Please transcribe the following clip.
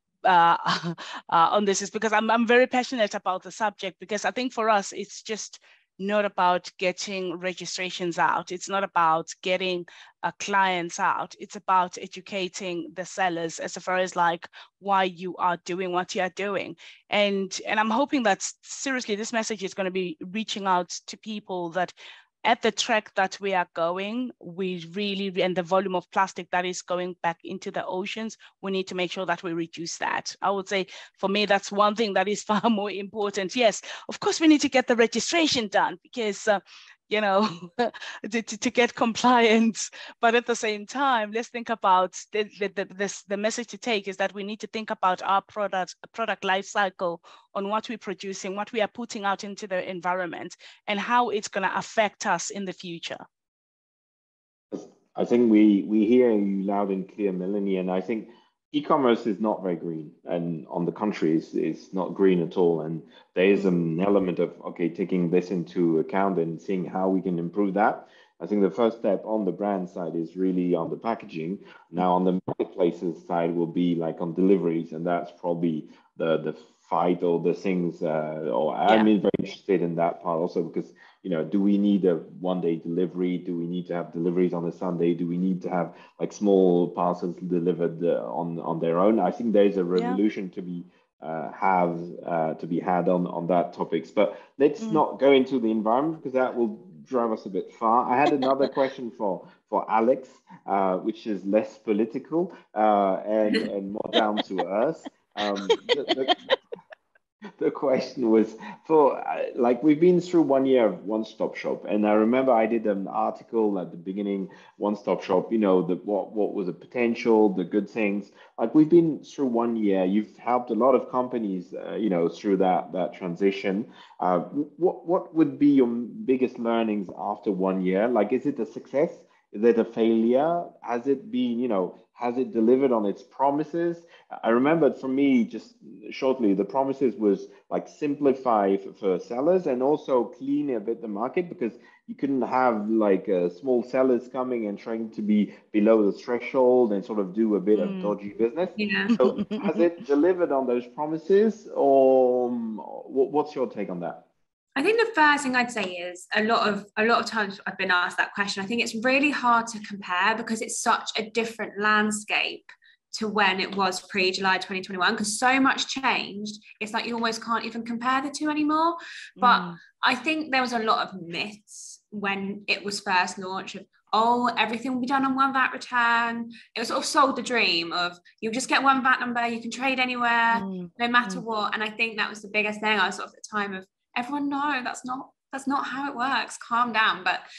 uh, uh, on this is because I'm, I'm very passionate about the subject because I think for us, it's just not about getting registrations out. It's not about getting uh, clients out. It's about educating the sellers as far as like why you are doing what you are doing. And, and I'm hoping that seriously, this message is going to be reaching out to people that at the track that we are going, we really, and the volume of plastic that is going back into the oceans, we need to make sure that we reduce that. I would say for me, that's one thing that is far more important. Yes, of course, we need to get the registration done because uh, you know, to, to, get compliance. But at the same time, let's think about the, the, the, the message to take is that we need to think about our product, product life cycle on what we're producing, what we are putting out into the environment, and how it's going to affect us in the future. I think we, we hear you loud and clear, Melanie, and I think e-commerce is not very green and on the contrary it's, it's not green at all. And there is an element of okay taking this into account and seeing how we can improve that. I think the first step on the brand side is really on the packaging. Now on the marketplaces side will be like on deliveries and that's probably the the fight or the things uh, or i'm very interested in that part also because you know, do we need a one day delivery? Do we need to have deliveries on a Sunday? Do we need to have like small parcels delivered uh, on on their own? I think there's a revolution yeah. to be uh, have uh, to be had on, on that topics. But let's mm. not go into the environment because that will drive us a bit far. I had another question for for Alex, uh, which is less political uh, and, and more down to earth. Um, the, the, the question was for uh, like we've been through one year of one stop shop and i remember i did an article at the beginning one stop shop you know the what what was the potential the good things. Like we've been through one year. You've helped a lot of companies uh, you know through that that transition. Uh, what what would be your biggest learnings after one year? Like is it a success? Is it a failure? Has it been you know has it delivered on its promises? I remember for me, just shortly, the promises was like simplify for, for sellers and also clean a bit the market because you couldn't have like uh, small sellers coming and trying to be below the threshold and sort of do a bit mm. of dodgy business. Yeah. So has it delivered on those promises or um, what's your take on that? I think the first thing I'd say is a lot of a lot of times I've been asked that question. I think it's really hard to compare because it's such a different landscape to when it was pre July 2021 because so much changed. It's like you almost can't even compare the two anymore. But mm. I think there was a lot of myths when it was first launched of oh everything will be done on one VAT return. It was sort of sold the dream of you'll just get one VAT number, you can trade anywhere, mm. no matter mm. what. And I think that was the biggest thing. I was sort of at the time of everyone no that's not that's not how it works. Calm down. But